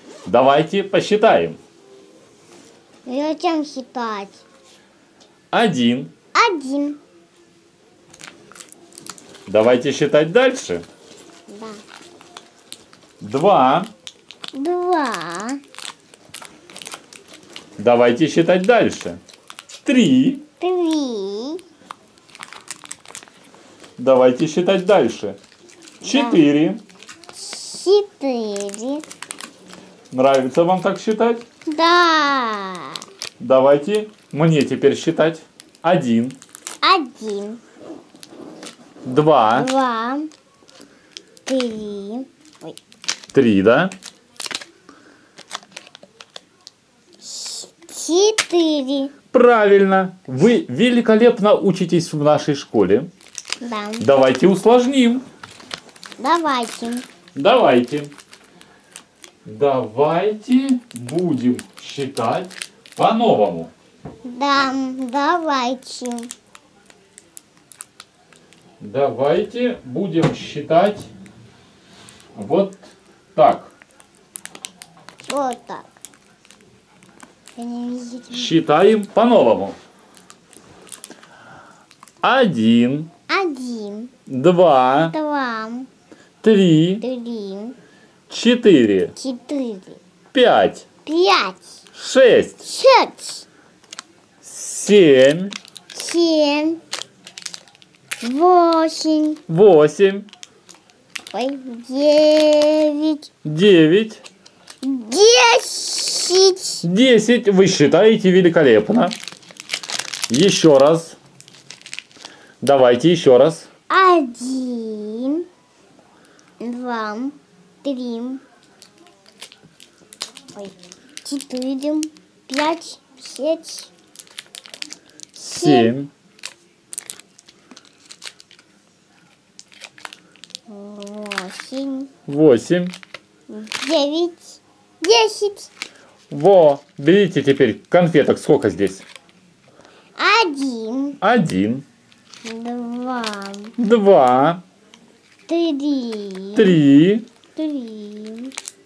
Давайте посчитаем. Зачем считать? Один. Один. Давайте считать дальше. Да. Два. Два. Давайте считать дальше. Три. Три. Давайте считать дальше. Четыре. Четыре. Нравится вам так считать? Да. Давайте мне теперь считать. Один. Один. Два. Два. Три. Ой. Три, да? Четыре. Правильно. Вы великолепно учитесь в нашей школе. Да. Давайте усложним. Давайте. Давайте. Давайте будем считать по-новому. Да, давайте. Давайте будем считать вот так. Вот так. Считаем по-новому. Один, Один, два, два, три, три, четыре, четыре, пять, пять, шесть, шесть, семь, семь, восемь, восемь, ой, девять, девять, десять, десять. Вы считаете великолепно. Еще раз. Давайте еще раз. один, два, три, ой, четыре, пять, шесть, Семь, восемь, восемь. девять, десять, Во, берите теперь конфеток. Сколько здесь? один, Один, два, два, три, три, три,